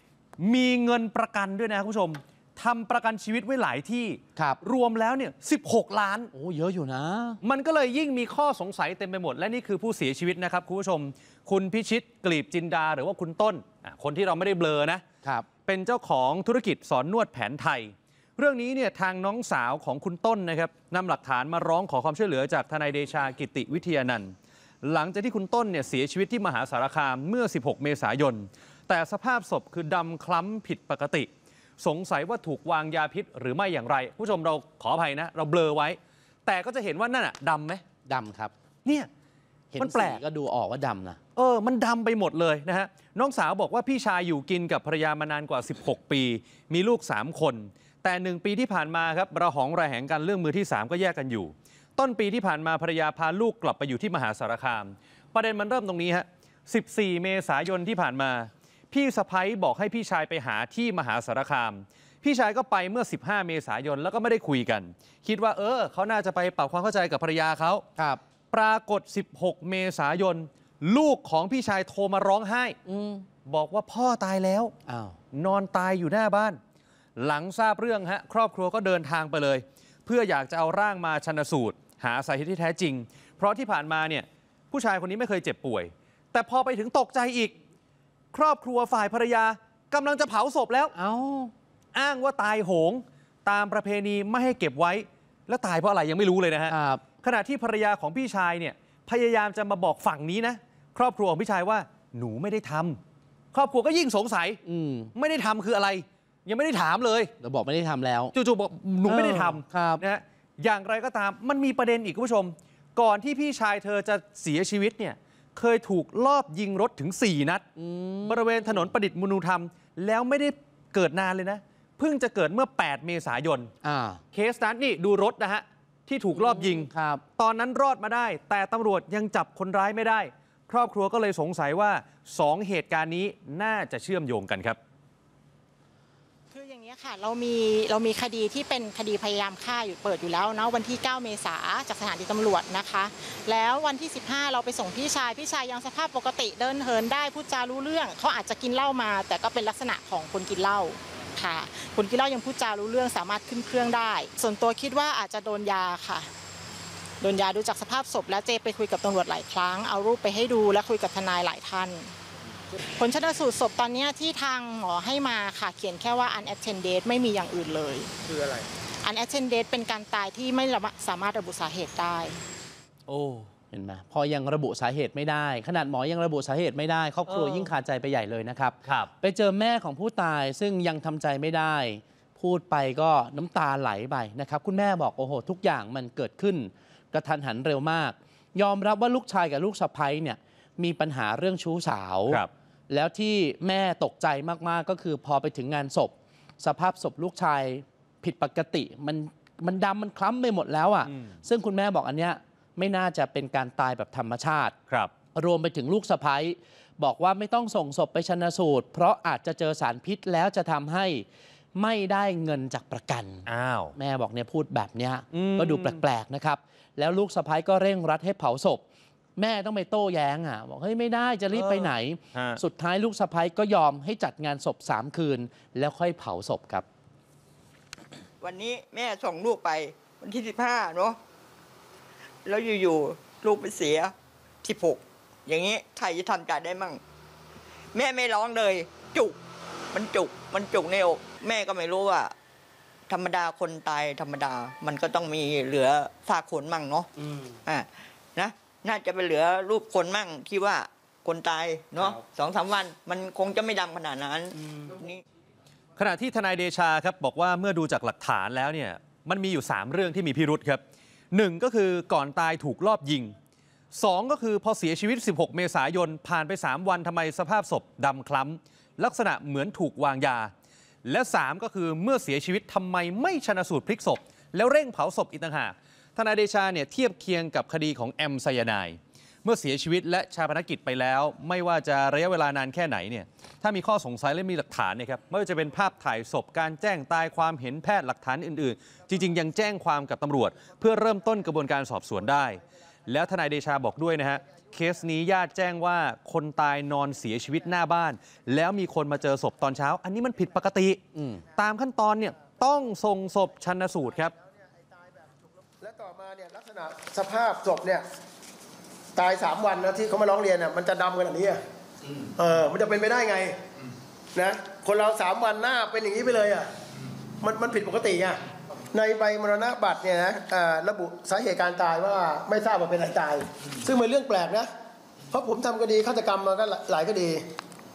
มีเงินประกันด้วยนะคุณผู้ชมทำประกันชีวิตไว้หลายที่ครับรวมแล้วเนี่ย 16 ล้าน โอ้เยอะอยู่นะ มันก็เลยยิ่งมีข้อสงสัยเต็มไปหมด และนี่คือผู้เสียชีวิตนะครับคุณผู้ชม คุณพิชิตกลีบจินดา หรือว่าคุณต้นอะคนที่เราไม่ได้เบลอนะครับเป็นเจ้าของธุรกิจสอนนวดแผนไทย เรื่องนี้เนี่ยทางน้องสาวของคุณต้นนะครับนำหลักฐานมาร้องขอความช่วยเหลือจากทนายเดชากิติวิทยานันท์หลังจากที่คุณต้นเนี่ยเสียชีวิตที่มหาสารคามเมื่อ 16 เมษายน แต่สภาพศพคือดำคล้ำผิดปกติ สงสัยว่าถูกวางยาพิษหรือไม่อย่างไร ผู้ชมเราขออภัยนะ เราเบลอไว้ แต่ก็จะเห็นว่านั่นอะดำไหมดำครับ เนี่ยเห็นมันแปลกสีก็ดูออกว่าดำนะเออ มันดำไปหมดเลยนะฮะน้องสาวบอกว่าพี่ชายอยู่กินกับภรรยามานานกว่า 16 ปี มีลูก 3 คน แต่หนึ่งปีที่ผ่านมาครับระหองระแหงกันเรื่องมือที่ 3 ก็แยกกันอยู่ ต้นปีที่ผ่านมาภรรยาพาลูกกลับไปอยู่ที่มหาสารคาม ประเด็นมันเริ่มตรงนี้ฮะ 14 เมษายนที่ผ่านมา พี่สะพ้ยบอกให้พี่ชายไปหาที่มหาสารคาม พี่ชายก็ไปเมื่อ 15 เมษายนแล้วก็ไม่ได้คุยกัน คิดว่าเออเขาน่าจะไปปรับความเข้าใจกับภรรยาเขาครับ ปรากฏ 16 เมษายน ลูกของพี่ชายโทรมาร้องไห้ อืมบอกว่าพ่อตายแล้ว อ้าว นอนตายอยู่หน้าบ้าน หลังทราบเรื่องฮะครอบครัวก็เดินทางไปเลย เพื่ออยากจะเอาร่างมาชันสูตร หาสาเหตุที่แท้จริง เพราะที่ผ่านมาเนี่ยผู้ชายคนนี้ไม่เคยเจ็บป่วย แต่พอไปถึงตกใจอีก ครอบครัวฝ่ายภรรยากำลังจะเผาศพแล้ว เอ้าอ้างว่าตายโหง ตามประเพณีไม่ให้เก็บไว้ แล้วตายเพราะอะไรยังไม่รู้เลยนะฮะครับ ขณะที่ภรรยาของพี่ชายเนี่ยพยายามจะมาบอกฝั่งนี้นะ ครอบครัวของพี่ชายว่าหนูไม่ได้ทำครอบครัวก็ยิ่งสงสัย อืมไม่ได้ทำคืออะไร ยังไม่ได้ถามเลย เราบอกไม่ได้ทำแล้ว จู่ๆบอกหนูไม่ได้ทเออครับำนะฮะอย่างไรก็ตามมันมีประเด็นอีกคุณผู้ชม ก่อนที่พี่ชายเธอจะเสียชีวิตเนี่ย เคยถูกลอบยิงรถถึง 4 นัดอืมบริเวณถนนประดิษฐ์มนูธรรม แล้วไม่ได้เกิดนานเลยนะ เพิ่งจะเกิดเมื่อ 8 เมษายนอ่าเคสนั้นนี่ดูรถนะฮะ ที่ถูกลอบยิงครับตอนนั้นรอดมาได้ แต่ตำรวจยังจับคนร้ายไม่ได้ ครอบครัวก็เลยสงสัยว่า 2 เหตุการณ์นี้น่าจะเชื่อมโยงกันครับ คืออย่างนี้ค่ะเรามีเรามีคดีที่เป็นคดีพยายามฆ่าอยู่เปิดอยู่แล้วเนาะวันที่ 9 เมษาจากสถานีตำรวจนะคะ แล้ววันที่ 15 เราไปส่งพี่ชายพี่ชายยังสภาพปกติเดินเหินได้พูดจารู้เรื่องเขาอาจจะกินเหล้ามา แต่ก็เป็นลักษณะของคนกินเหล้าค่ะ คนกินเหล้ายังพูดจารู้เรื่องสามารถขึ้นเครื่องได้ ส่วนตัวคิดว่าอาจจะโดนยาค่ะโดนยาดูจากสภาพศพแล้วเจไปคุยกับตำรวจหลายครั้งเอารูปไปให้ดูและคุยกับทนายหลายท่าน ผลชนสูตรศพตอนเนี้ยที่ทางหมอให้มาค่ะเขียนแค่ว่า unattended ไม่มีอย่างอื่นเลย คืออะไร unattended เป็นการตายที่ไม่สามารถระบุสาเหตุได้ โอ้เห็นไหมพอยังระบุสาเหตุไม่ได้ ขนาดหมอยังระบุสาเหตุไม่ได้ครอบครัวเออยิ่งขาดใจไปใหญ่เลยนะครับครับ ไปเจอแม่ของผู้ตายซึ่งยังทำใจไม่ได้ พูดไปก็น้ำตาไหลไปนะครับคุณแม่บอกโอ้โห ทุกอย่างมันเกิดขึ้น กระทันหันเร็วมาก ยอมรับว่าลูกชายกับลูกสะใภ้เนี่ยมีปัญหาเรื่องชู้สาวครับ แล้วที่แม่ตกใจมากๆก็คือพอไปถึงงานศพ สภาพศพลูกชายผิดปกติมันมันดำมันคล้ำไปหมดแล้วอะ่ะอืมซึ่งคุณแม่บอกอันเนี้ยไม่น่าจะเป็นการตายแบบธรรมชาติครับ รวมไปถึงลูกสะพ้ยบอกว่าไม่ต้องส่งศพไปชนะสูตร เพราะอาจจะเจอสารพิษแล้วจะทำให้ไม่ได้เงินจากประกัน อ้าว แม่บอกเนี่ยพูดแบบเนี้ยอืม ก็ดูแปลกๆนะครับ แล้วลูกสะพ้ยก็เร่งรัดให้เผาศพ แม่ต้องไปโต้แย้งอะบอกเฮ้ยไม่ได้จะรีบไปไหน ฮะ สุดท้ายลูกสะพ้ยก็ยอมให้จัดงานศพสามคืน แล้วค่อยเผาศพครับ วันนี้แม่ส่งลูกไป วันที่สิบห้าเนาะแล้วอยู่ๆลูกไปเสียสิบหกอย่างนี้ใครจะทำใจได้มั่ง แม่ไม่ร้องเลย จุก มันจุก มันจุกในอกแม่ก็ไม่รู้ว่า ธรรมดาคนตายธรรมดา มันก็ต้องมีเหลือฝากขนมั่งเนาะ อ่านะ น่าจะเป็นเหลือรูปคนมั่งที่ว่าคนตายเนาะครับสองสามวันมันคงจะไม่ดำขนาดนั้นนี่ขณะที่ทนายเดชาครับบอกว่าเมื่อดูจากหลักฐานแล้วเนี่ยมันมีอยู่ 3 เรื่องที่มีพิรุษครับหนึ่งก็คือก่อนตายถูกลอบยิงสองก็คือพอเสียชีวิต 16 เมษายน ผ่านไป 3 วันทำไมสภาพศพดำคล้ำลักษณะเหมือนถูกวางยา และ 3 ก็คือเมื่อเสียชีวิตทำไมไม่ชนะสูตรพลิกศพ แล้วเร่งเผาศพอีกต่างหาก ทนายเดชาเนี่ยเทียบเคียงกับคดีของแอมไซยานด์เมื่อเสียชีวิตและชาปนกิจไปแล้ว ไม่ว่าจะระยะเวลานานแค่ไหนเนี่ยถ้ามีข้อสงสัยและมีหลักฐานเนี่ยครับไม่ว่าจะเป็นภาพถ่ายศพการแจ้งตายความเห็นแพทย์หลักฐานอื่น ๆ จริง ๆ ยังแจ้งความกับตำรวจ เพื่อเริ่มต้นกระบวนการสอบสวนได้ แล้วทนายเดชาบอกด้วยนะฮะเคสนี้ญาติแจ้งว่าคนตายนอนเสียชีวิตหน้าบ้าน แล้วมีคนมาเจอศพตอนเช้า อันนี้มันผิดปกติตามขั้นตอนเนี่ยต้องส่งศพชันสูตรครับ ต่อมาเนี่ยลักษณะสภาพศพเนี่ยตายสามวันนะที่เขามาร้องเรียนน่ะมันจะดำขนาดนี้อะเออ มันจะเป็นไปได้ไงนะคนเราสามวันหน้าเป็นอย่างนี้ไปเลยอะมันมันผิดปกติอะในใบมรณบัตรเนี่ยนะอ่าระบุสาเหตุการตายว่าไม่ทราบว่าเป็นอะไรตาย ซึ่งเป็นเรื่องแปลกนะ เพราะผมทำคดีฆาตกรรมมาก็หลายคดี